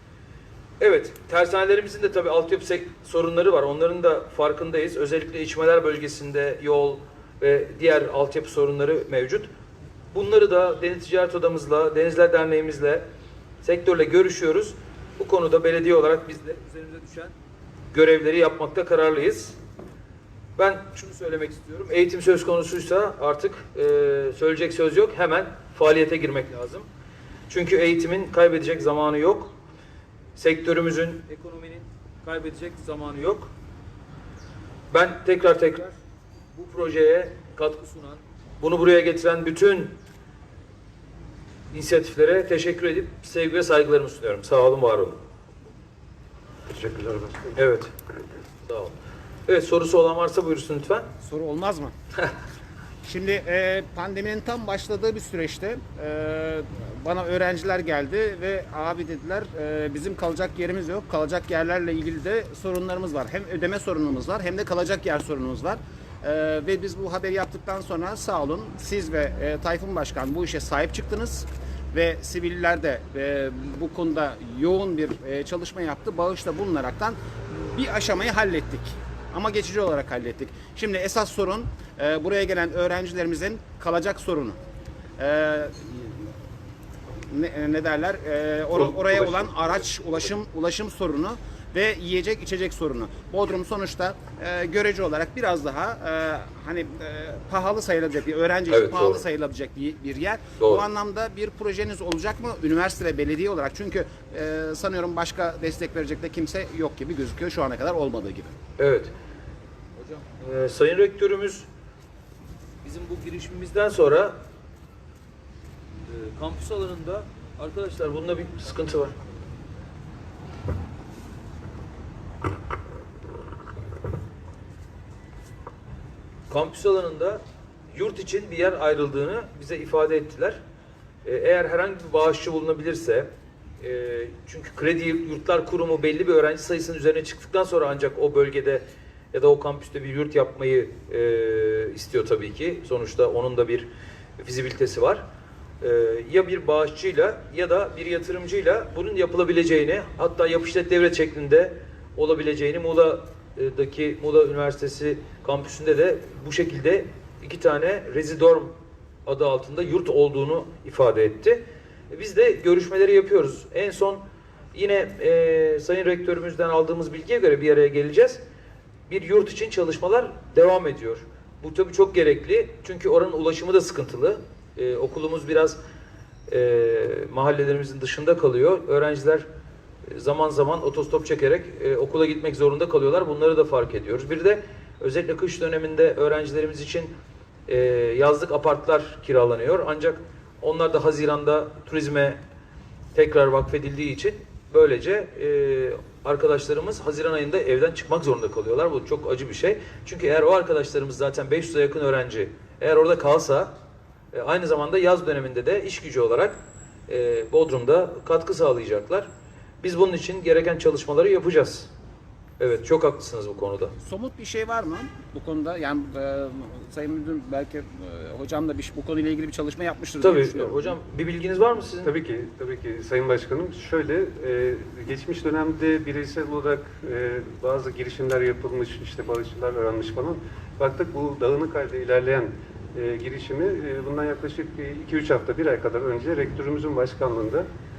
Evet, tersanelerimizin de tabii altyapı sorunları var. Onların da farkındayız. Özellikle içmeler bölgesinde yol ve diğer altyapı sorunları mevcut. Bunları da Deniz Ticaret Odamızla, Denizler Derneğimizle, sektörle görüşüyoruz. Bu konuda belediye olarak biz de üzerimize düşen görevleri yapmakta kararlıyız. Ben şunu söylemek istiyorum. Eğitim söz konusuysa artık e, söyleyecek söz yok. Hemen faaliyete girmek lazım. Çünkü eğitimin kaybedecek zamanı yok. Sektörümüzün, ekonominin kaybedecek zamanı yok. Ben tekrar tekrar bu projeye katkı sunan, bunu buraya getiren bütün inisiyatiflere teşekkür edip sevgi ve saygılarımı sunuyorum. Sağ olun, var olun. Teşekkürler başkanım. Evet. Sağ olun. Evet, sorusu olan varsa buyursun lütfen. Soru olmaz mı? Şimdi e, pandeminin tam başladığı bir süreçte e, bana öğrenciler geldi ve abi dediler e, bizim kalacak yerimiz yok. Kalacak yerlerle ilgili de sorunlarımız var. Hem ödeme sorunumuz var hem de kalacak yer sorunumuz var. E, ve biz bu haberi yaptıktan sonra sağ olun siz ve e, Tayfun Başkan bu işe sahip çıktınız ve siviller de e, bu konuda yoğun bir e, çalışma yaptı. Bağışta bulunaraktan bir aşamayı hallettik. Ama geçici olarak hallettik. Şimdi esas sorun e, buraya gelen öğrencilerimizin kalacak sorunu. E, ne, ne derler? E, or- oraya olan araç ulaşım ulaşım sorunu ve yiyecek içecek sorunu. Bodrum sonuçta e, görece olarak biraz daha e, hani e, pahalı sayılabilecek bir öğrenci için Evet, pahalı doğru. sayılabilecek bir, bir yer. Doğru. Bu anlamda bir projeniz olacak mı? Üniversite ve belediye olarak çünkü e, sanıyorum başka destek verecek de kimse yok gibi gözüküyor şu ana kadar olmadığı gibi. Evet. Hocam. Sayın Rektörümüz bizim bu girişimimizden sonra e, kampüs alanında arkadaşlar bunda bir sıkıntı var. Kampüs alanında yurt için bir yer ayrıldığını bize ifade ettiler. E, Eğer herhangi bir bağışçı bulunabilirse, e, çünkü Kredi Yurtlar Kurumu belli bir öğrenci sayısının üzerine çıktıktan sonra ancak o bölgede ya da o kampüste bir yurt yapmayı e, istiyor tabii ki. Sonuçta onun da bir fizibilitesi var. E, ya bir bağışçıyla ya da bir yatırımcıyla bunun yapılabileceğini, hatta yapışlet devlet şeklinde olabileceğini Muğla'daki Muğla Üniversitesi kampüsünde de bu şekilde iki tane rezidorm adı altında yurt olduğunu ifade etti. E, Biz de görüşmeleri yapıyoruz. En son yine e, Sayın Rektörümüzden aldığımız bilgiye göre bir araya geleceğiz. Bir yurt için çalışmalar devam ediyor. Bu tabii çok gerekli. Çünkü oranın ulaşımı da sıkıntılı. E, okulumuz biraz e, mahallelerimizin dışında kalıyor. Öğrenciler e, zaman zaman otostop çekerek e, okula gitmek zorunda kalıyorlar. Bunları da fark ediyoruz. Bir de özellikle kış döneminde öğrencilerimiz için e, yazlık apartlar kiralanıyor. Ancak onlar da Haziran'da turizme tekrar vakfedildiği için böylece e, arkadaşlarımız Haziran ayında evden çıkmak zorunda kalıyorlar. Bu çok acı bir şey. Çünkü eğer o arkadaşlarımız zaten 500'e yakın öğrenci eğer orada kalsa e, aynı zamanda yaz döneminde de iş gücü olarak e, Bodrum'da katkı sağlayacaklar. Biz bunun için gereken çalışmaları yapacağız. Evet, çok haklısınız bu konuda. Somut bir şey var mı bu konuda? Yani e, Sayın Müdür belki e, hocam da bir, bu konuyla ilgili bir çalışma yapmıştır diye Tabii düşünüyorum. hocam bir bilginiz var mı sizin? Tabii ki, tabii ki Sayın Başkanım. Şöyle, e, geçmiş dönemde bireysel olarak e, bazı girişimler yapılmış, işte bağışçılar aranmış falan. Baktık bu dağınık halde ilerleyen e, girişimi e, bundan yaklaşık 2-3 hafta, bir ay kadar önce rektörümüzün başkanlığında